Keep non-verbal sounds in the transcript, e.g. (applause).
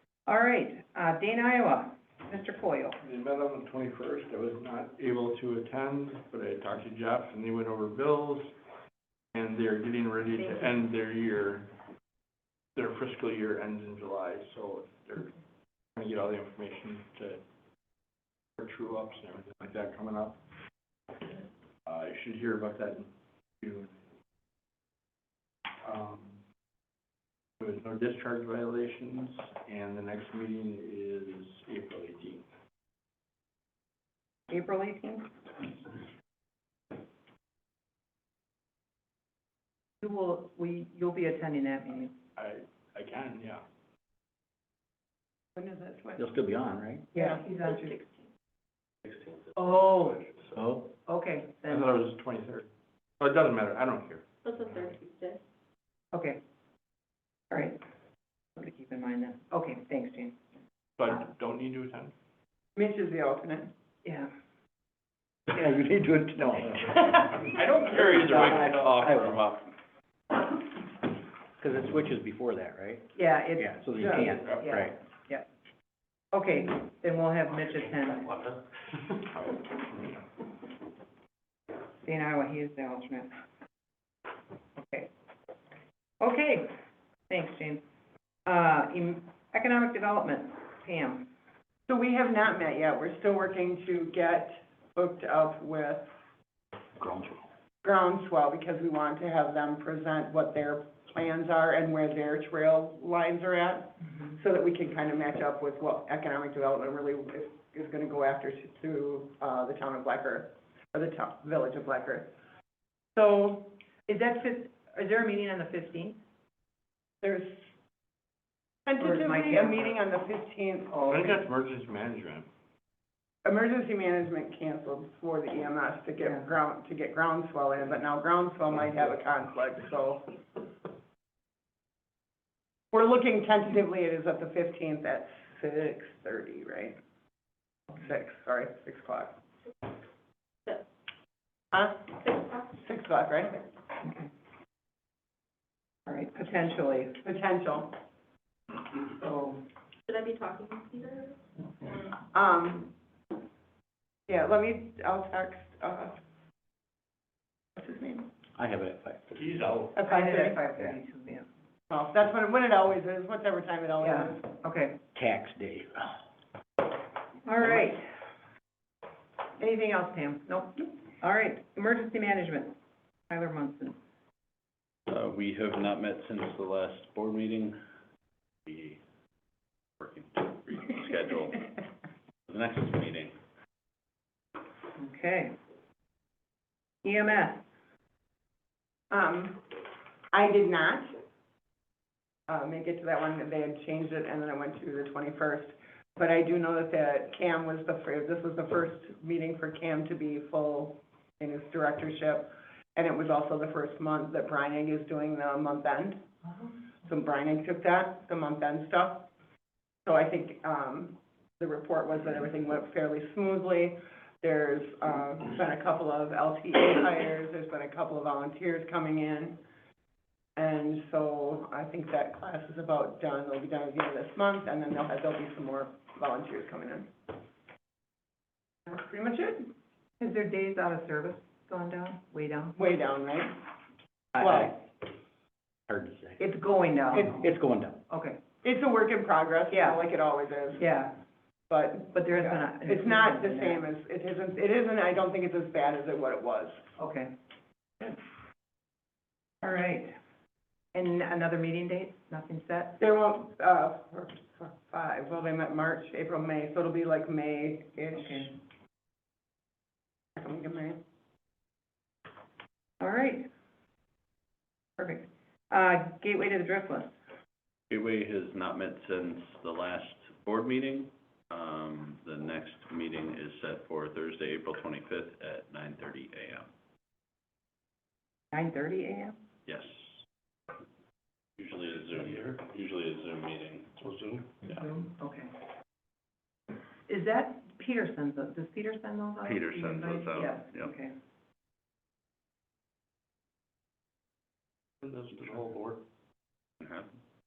All right, uh, Dane, Iowa, Mr. Coyle. They met on the twenty-first, I was not able to attend, but I talked to Jeff and they went over bills, and they're getting ready to end their year. Their fiscal year ends in July, so they're trying to get all the information to, for true ups and everything like that coming up. Uh, you should hear about that in June. Um, there was no discharge violations, and the next meeting is April eighteenth. April eighteenth? You will, we, you'll be attending that meeting. I, I can, yeah. When is that? You'll still be on, right? Yeah, he's on Tuesday. Sixteenth. Oh, Oh. okay, I then, Uh-huh. thought it was twenty-third. So it doesn't matter, I don't care. That's the third Tuesday. okay. All right, something to keep in mind then. Okay, thanks, Jane. So I don't need to attend? Mitch is the alternate. Yeah. Yeah, you need to, no. (laughs) I don't care either, I can talk I from will, up. because it switches before that, right? Yeah, it's, Yeah, so you yeah, can't, yeah. right. okay, then we'll have Mitch attend. Dane, Iowa, he is the alternate. Okay. Okay, thanks, James. Uh, em- economic development, Pam. So we have not met yet, we're still working to get booked up with Groundswell, because we want to have them present what their plans are and where their trail lines are at, Mm-hmm. so that we can kind of match up with what economic development really is, is gonna go after to, to, uh, the town of Black Earth, or the town, village of Black Earth. So, Is that fif- is there a meeting on the fifteenth? there's Where's my tentatively a camera? meeting on the fifteenth, I think that's emergency management. emergency management canceled for the EMS to Yeah. get ground, to get groundswell in, but now groundswell might have a conflict, so. We're looking tentatively, it is at the fifteenth at six thirty, right? Six, sorry, six o'clock. Six. Huh? Six o'clock, right? All right, potentially, Potential. so, Should I be talking to Peter? Um, yeah, let me, I'll text, uh, what's his name? I have it at five. He's out. At I had it 5:30. at five thirty-two, yeah, Well, that's what, it- what it always is, whatever time it always Yeah. is. okay, Tax day. all right. Anything else, Pam? Nope. All right, emergency management, Tyler Munson. Uh, we have not met since the last board meeting. We working to reschedule the next meeting. Okay. E EMS, Um, I did not, uh, make it to that one, they had changed it, and then I went to the twenty-first. But I do know that the Cam was the fir, this was the first meeting for Cam to be full in his directorship, and it was also the first month that Brian is doing the month end. So Brian took that, the month end stuff. So I think, um, the report was that everything went fairly smoothly. There's, uh, been a couple of LTA hires, there's been a couple of volunteers coming in. And so I think that class is about done, they'll be done at the end of this month, and then there'll, have- there'll be some more volunteers coming in. That's pretty much it, has their days out of service gone down, way down? way down, right? I- I- Well, Hard to say. It's going It, down, it's going down. okay, it's a work in progress, you know, Yeah. like it always is, yeah, but but there has been a. It's not the improvement in same as, it isn't, it isn't, I don't think it's as bad as it, what it was. that. Okay. All right, and another meeting date, nothing set? There won't, uh, for- for five, well, they met March, April, May, so it'll be like May-ish, Okay. second week of May. All right. Perfect. Uh, gateway to the Driftwood, Gateway has not met since the last board meeting. Um, the next meeting is set for Thursday, April twenty-fifth at nine thirty AM. nine thirty AM? Yes. Usually a Zoom, usually a Zoom meeting. Zoom? Yeah. Zoom? Okay. Is that, Peter sends those, does Peter send those out? Peter Do you sends invite? those out, Yeah, yep. okay. And This is the whole board. Uh-huh.